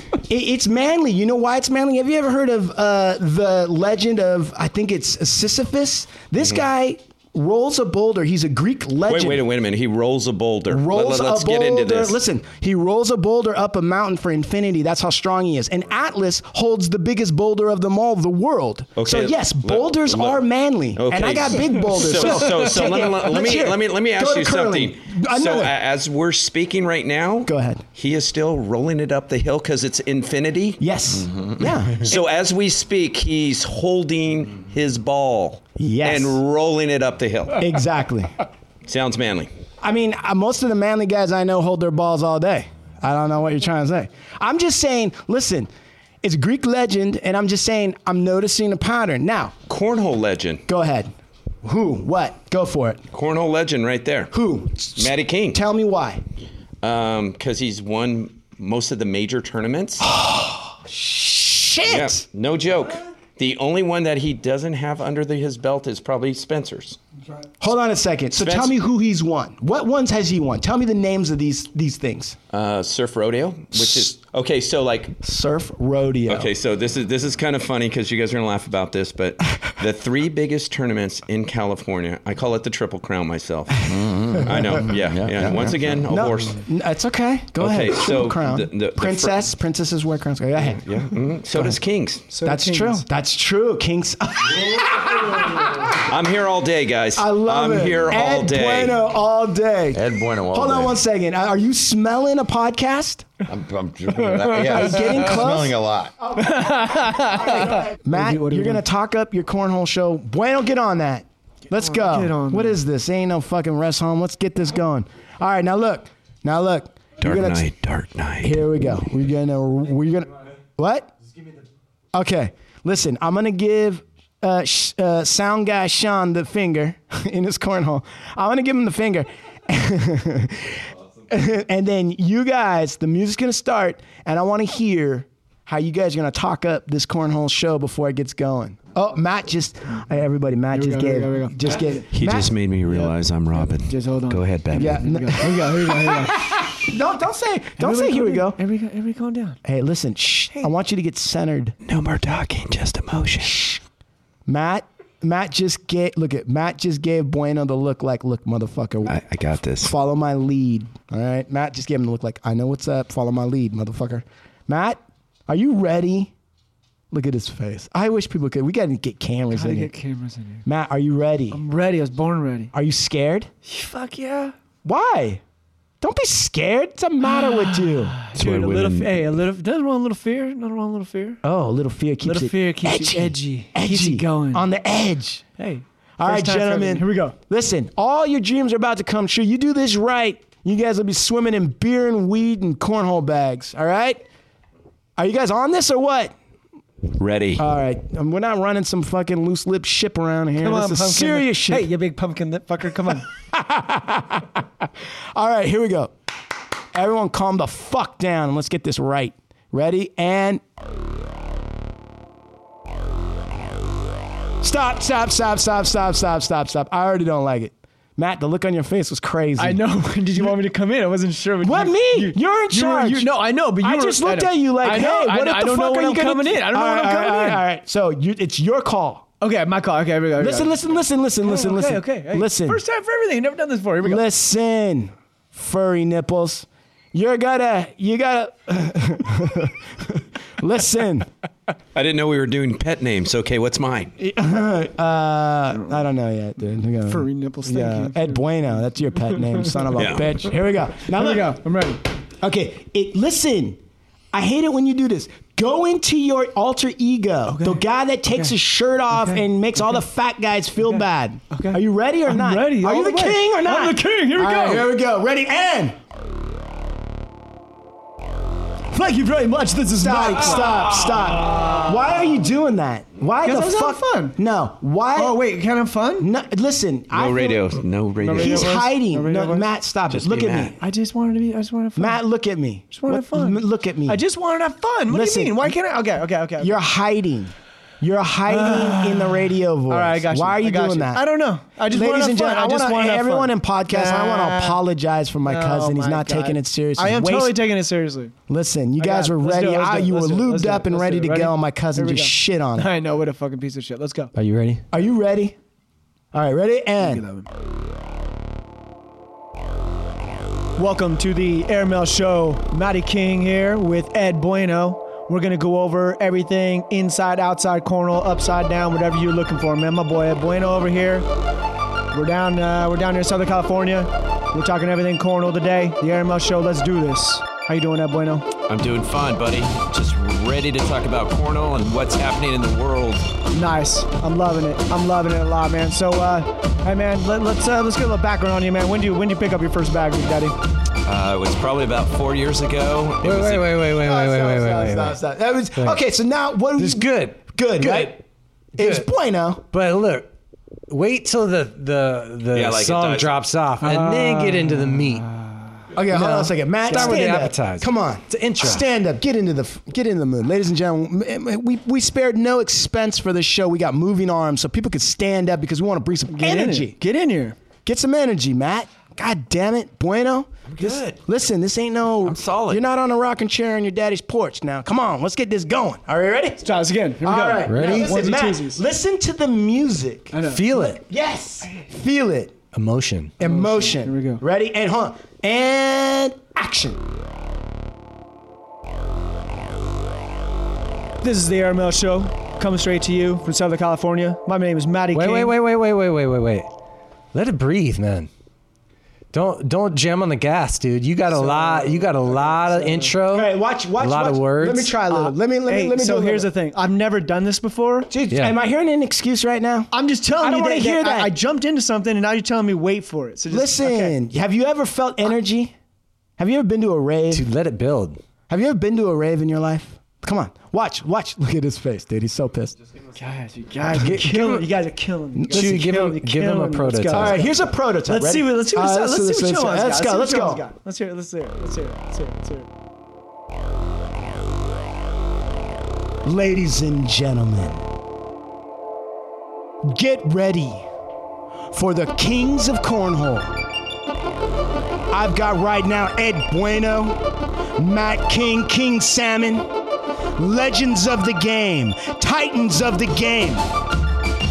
It, it's manly. You know why it's manly? Have you ever heard of uh, the legend of, I think it's Sisyphus? This guy rolls a boulder. He's a Greek legend. Mm-hmm. Wait, wait, a- wait a minute. He rolls a boulder. rolls Let, us a get boulder. into this. Listen, he rolls a boulder up a mountain for infinity. That's how strong he is. And Atlas holds the biggest boulder of them all, the world. Okay, so yes, let- boulders let- are manly. And I got big boulders. So, So, so, so check let, it. me, let, Let's me hear it. let me let me Go ask to you curling. something. So Another. a- as we're speaking right now, go ahead. He is still rolling it up the hill because it's infinity. Mm-hmm. Yes. Yeah. So as we speak, he's holding his ball. Yes. And rolling it up the hill. Exactly. Sounds manly. I mean, uh, most of the manly guys I know hold their balls all day. I don't know what you're trying to say. I'm just saying, listen, it's Greek legend, and I'm just saying I'm noticing a pattern. Now, Cornhole legend. go ahead. Who? What? Go for it. Cornhole legend right there. Who? Matty King. Tell me why. Um, because he's won most of the major tournaments. Shit. Yeah, no joke. The only one that he doesn't have under the, his belt is probably Spencer's. Hold on a second. So tell Spence- me who he's won. What ones has he won? Tell me the names of these these things. Uh, surf rodeo, which is okay. So like surf rodeo. Okay, so this is this is kind of funny because you guys are gonna laugh about this, but the three biggest tournaments in California, I call it the Triple Crown myself. Mm-hmm. I know. Yeah. Yeah. Once again, a No, horse. n- It's okay. Go Okay, ahead. so So crown. the- the- the fir- princess. princesses wear crowns. Go ahead. Yeah. mhm. So does Kings. That's true. That's true. Kings. I'm here all day, guys. I love I'm it. here Ed all day. Bueno all day. Ed Bueno all Hold on day. one second. Uh, Are you smelling a podcast? I'm, I'm, yeah, Are you getting I'm close? smelling a lot. what do Matt, you you are do? gonna talk up your cornhole show. Bueno, get on that. Let's go. get on What is this? Ain't no fucking rest home. Let's get this going. All right, now look. Now look. We're Dark gonna- night, dark night. Here we go. We're gonna. We're gonna. What? Okay. Listen, I'm gonna give uh, sh- uh, sound guy Sean the finger in his cornhole. I'm gonna give him the finger. and then you guys, the music's gonna start, and I want to hear how you guys are gonna talk up this cornhole show before it gets going. Oh, Matt just, hey, everybody, Here Matt we just go, here gave, we go, here we go. just gave. He Matt- just made me realize I'm Robin. Just hold on. Go ahead, Batman. Yeah. n- Here we go. Here we go. Here we go. don't don't say don't Everybody say here we calm down. go. Everybody, everybody, calm down. Hey, listen, shh. I want you to get centered. No more talking, just emotion. Shh. Matt, Matt just get look at Matt just gave Bueno the look like look motherfucker. I, I got this. follow my lead. All right, Matt just gave him the look like I know what's up. Follow my lead, motherfucker. Matt, are you ready? Look at his face. I wish people could. We gotta get cameras Gotta in get here. cameras in here. Matt, are you ready? I'm ready. I was born ready. Are you scared? Fuck yeah. Why? Don't be scared. What's the matter with you? Dude, a little, hey, a little, nothing wrong, with a little fear, nothing wrong, with a little fear. Oh, a little fear keeps Little it fear keeps edgy, you edgy, edgy, keeps you going. on the edge. Hey, All right, first time for gentlemen. everything. here we go. Listen, all your dreams are about to come true. You do this right, you guys will be swimming in beer and weed and cornhole bags. All right? Are you guys on this or what? Ready. All right, um, we're not running some fucking loose lip ship around here. Come this on, is pumpkin serious lip. shit. Hey, you big pumpkin lip fucker, come on. All right, here we go. Everyone, calm the fuck down and let's get this right. Ready and stop, stop, stop, stop, stop, stop, stop, stop. I already don't like it. Matt, the look on your face was crazy. I know. Did you want me to come in? I wasn't sure. but What you- me? You, You, are you were- in charge. you- no, I know, but you I were- just looked I know. at you like, I know, hey, I what know, the I don't fuck know are when you I'm gonna coming do? in. I don't know All when I'm right, all coming right, in. All right, so you, it's your call. Okay, my call. Okay, here we go. here we go. Listen, listen, listen, listen, listen, Oh, okay, listen. Okay, hey, listen. First time for everything. Never done this before. Here we go. Listen, furry nipples. You're gonna, you gotta. Listen, I didn't know we were doing pet names. Okay, what's mine? uh, I don't know yet, dude. We gotta- Furry nipples, thank Yeah, you. Ed Bueno, that's your pet name, son of a Yeah. bitch. Here we go. Now Here we look, go. I'm ready. Okay, it listen. I hate it when you do this. Go into your alter ego, the guy that takes his shirt off and makes all the fat guys feel bad. Okay. Are you ready or I'm not? ready Are all you the, the way. king or I'm not? the king. Here we All right, go. here we go. Ready and Thank you very much. This is stop, Mike. stop, stop. Why are you doing that? Why the Because I was having fuck? fun. No. Why? Oh wait, kind of fun. No, listen. I No feel- radio. No radio. He's voice? hiding. No radio No, voice? Matt, stop Just it. Look be at me. Matt. I just wanted to be. I just wanted to. Have fun. Matt, look at me. just wanted What- fun. m- Look at me. I just wanted to have fun. What Listen. do you mean? Why can't I? Okay, okay, okay. okay. You're hiding. You're hiding in the radio voice. All right, I got you. Why are you I got doing you. that? I don't know. I just ladies wanted and fun. gentlemen, I just want wanted to have everyone fun. in podcast. I want Nah. to apologize for my No, cousin. He's my not God. taking it seriously. I am totally Waste- taking it seriously. Listen, you I got guys it. were Let's do ready. it, let's Ah, do it, you were let's do it, let's lubed do it, up and let's ready do to it. Ready? go. and My cousin Here we just go. shit on it. I know what a fucking piece of shit. Let's go. Are you ready? Are you ready? All right, ready and Welcome to the Airmail Show. Matty King here with Ed Bueno. We're gonna go over everything inside, outside, corner, upside down, whatever you're looking for, man. My boy Ed Bueno over here. We're down, uh, we're down here in Southern California. We're talking everything corner today. The Airmail Show. Let's do this. How you doing, Ed Bueno? I'm doing fine, buddy. Just ready to talk about Cornell and what's happening in the world. Nice. I'm loving it. I'm loving it a lot, man. So, uh, hey, man, let, let's uh, let's get a little background on you, man. When do you when do you pick up your first bag, Big Daddy? Uh, it was probably about four years ago. It was a- wait, wait, wait, wait, wait, wait, Stop, stop. That was- okay. So now what? This is good. Good. Good. Right? It's Good. bueno. But look, wait till the the the Yeah, like it song dies. drops off, and then get into the meat. Okay, oh, hold No. on a second, Matt. Start stand with the up. appetizer. Come on, It's an intro. Stand up. Get into the f- get into the mood, ladies and gentlemen. m- m- We we spared no expense for this show. We got moving arms so people could stand up because we want to bring some in energy. here. Get in here. Get some energy, Matt. God damn it, Bueno. I'm good. listen, this ain't no. I'm solid. You're not on a rocking chair on your daddy's porch now. Come on, let's get this going. Are you ready? Let's try this again. Here we All go. right, Ready? Now, listen, Onesie, Matt, twosies. listen to the music. I know. Feel it. Yes. Feel it. Emotion. Emotion. Here we go. Ready and hold on. And action. This is the Airmail Show, coming straight to you from Southern California. My name is Matty Wait, King. wait, wait, wait, wait, wait, wait, wait, wait. Let it breathe, man. Don't don't jam on the gas, dude. You got a lot. You got a lot of intro. All right, watch, watch, A lot of watch. words. Uh, Let me try a little. let me, let me, Uh, hey, let me. so do a here's little. the thing. I've never done this before. Yeah. Am I hearing an excuse right now? I'm just telling I don't you wanna that, hear I- that. I, jumped into something and now you're telling me wait for it. So just, Listen, have you ever felt energy? Have you ever been to a rave? Dude, let it build. Have you ever been to a rave in your life? Come on, watch, watch. Look at his face, dude. He's so pissed. Guys, you guys are Get- killing. give You guys are killing. me. You guys Chew, are give killing him- me, give him killing a me. Let's go. prototype. All right, here's a prototype. Let's Ready? see what. Let's see what. All right, let's, let's see what listen, Joe has listen, let's got. go, Let's see let's what Joe's got. Let's hear. it, Let's hear. it, go. Let's hear. it, Let's hear. it, Let's hear. it. Ladies and gentlemen, get ready for the Kings of Cornhole. I've got right now Ed Bueno, Matt King, King Salmon, legends of the game, titans of the game.